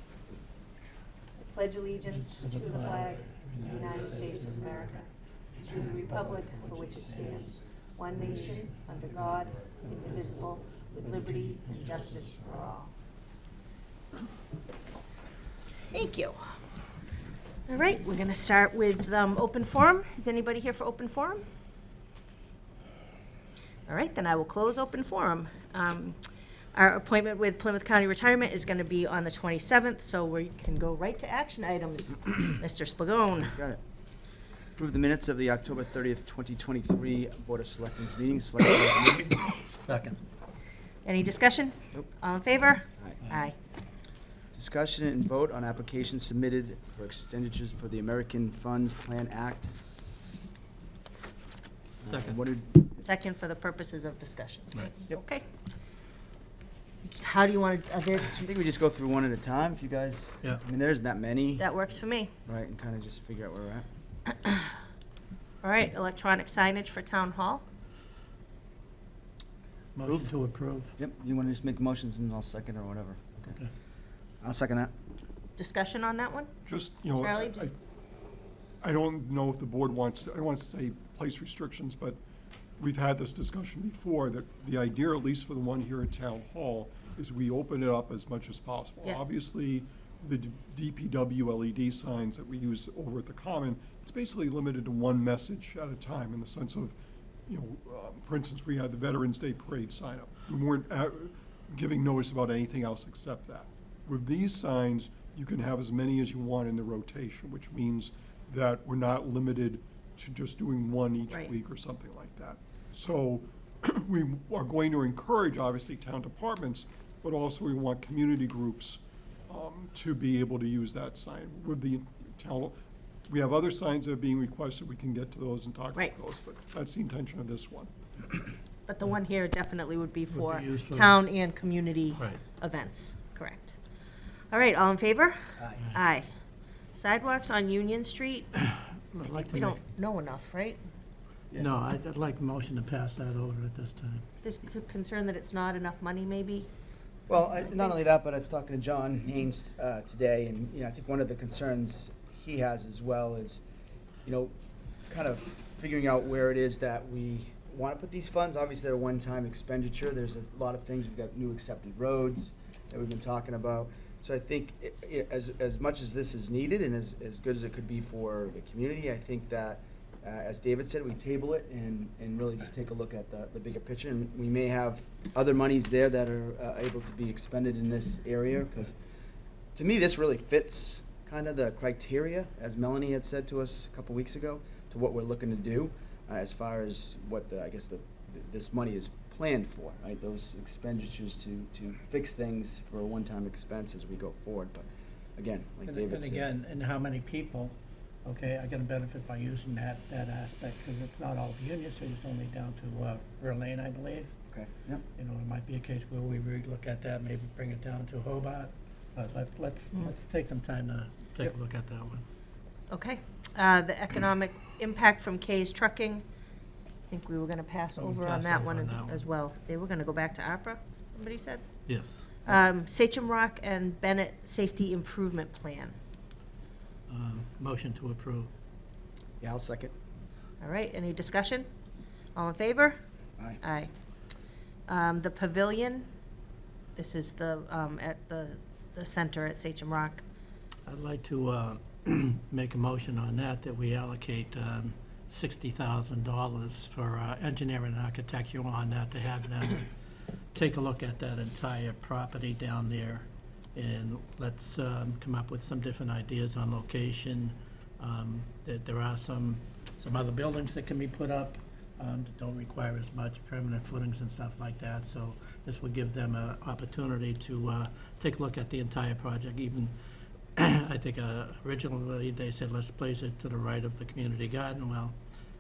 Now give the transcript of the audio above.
Pledge allegiance to the flag of the United States of America, to the republic for which it stands, one nation, under God, indivisible, with liberty and justice for all. Thank you. All right, we're going to start with um, open forum. Is anybody here for open forum? All right, then I will close open forum. Um, Our appointment with Plymouth County Retirement is going to be on the 27th, so we can go right to action items. Mr. Spagone. Got it. Approve the minutes of the October 30th, 2023 Board of Selectmen's meeting. Select Board meeting. Second. Any discussion? Nope. All in favor? Aye. Aye. Discussion and vote on applications submitted for expenditures for the American Funds Plan Act. Uh, Second. What did, Second for the purposes of discussion. Right. Yep. Okay. How do you want to, uh, I think we just go through one at a time, if you guys. Yeah. I mean, there's that many, that works for me. right, and kind of just figure out where we're at. All right, electronic signage for Town Hall. Motion to approve. Yep, you want to just make motions and I'll second or whatever. Okay. Okay. I'll second that. Discussion on that one? Just, you know, Charlie, I, did- I don't know if the board wants, I don't want to say place restrictions, but we've had this discussion before, that the idea, at least for the one here at Town Hall, is we open it up as much as possible. Yes. Obviously, the d- DPW LED E signs that we use over at the Common, it's basically limited to one message at a time in the sense of, you know, um, for instance, we had the Veterans Day Parade sign up. We weren't uh, giving notice about anything else except that. With these signs, you can have as many as you want in the rotation, which means that we're not limited to just doing one each Right. week or something like that. So we are going to encourage, obviously, town departments, but also we want community groups um, to be able to use that sign with the town. We have other signs that are being requested, we can get to those and talk about Right. those, but that's the intention of this one. But the one here definitely would be for used for- town and community Right. events, correct. All right, all in favor? Aye. Aye. Sidewalks on Union Street, I'd like to we make, don't know enough, right? no, I'd I'd like motion to pass that over at this time. There's c- concern that it's not enough money, maybe? Well, I- not only that, but I was talking to John Haynes uh, today, and, you know, I think one of the concerns he has as well is, you know, kind of figuring out where it is that we want to put these funds. Obviously, they're a one-time expenditure. There's a lot of things. We've got new accepted roads that we've been talking about. So I think i- i- as, as much as this is needed and as, as good as it could be for the community, I think that, uh, as David said, we table it and, and really just take a look at the, the bigger picture. And we may have other monies there that are uh, able to be expended in this area, because to me, this really fits kind of the criteria, as Melanie had said to us a couple weeks ago, to what we're looking to do, uh, as far as what the, I guess the, this money is planned for, right? Those expenditures to, to fix things for a one-time expense as we go forward, but again, like And David and said. again, and how many people, okay, are gonna benefit by using that, that aspect, because it's not all of Union Street, it's only down to uh, Verlaine, I believe. Okay, yep, You know, it might be a case where we really look at that, maybe bring it down to Hobart, but let, let's, Mm. let's take some time to take a look at that one. Okay. Uh, The economic impact from Kay's Trucking, I think we were going to pass Oh, we over on passed that over one on and- that one. as well. They were going to go back to ARPA, somebody said? Yes. Um, Sachem Rock and Bennett Safety Improvement Plan. Uh, Motion to approve. yeah, I'll second. All right, any discussion? All in favor? Aye. Aye. Um, the pavilion, this is the, um, at the, the center at Sachem Rock. I'd like to uh, make a motion on that, that we allocate um, $60,000 for uh, engineering and architecture on that, to have them take a look at that entire property down there, and let's um, come up with some different ideas on location. Um, That There are some, some other buildings that can be put up um, that don't require as much permanent footings and stuff like that, so this will give them an opportunity to uh, take a look at the entire project, even I think uh, originally they said, let's place it to the right of the community garden. Well,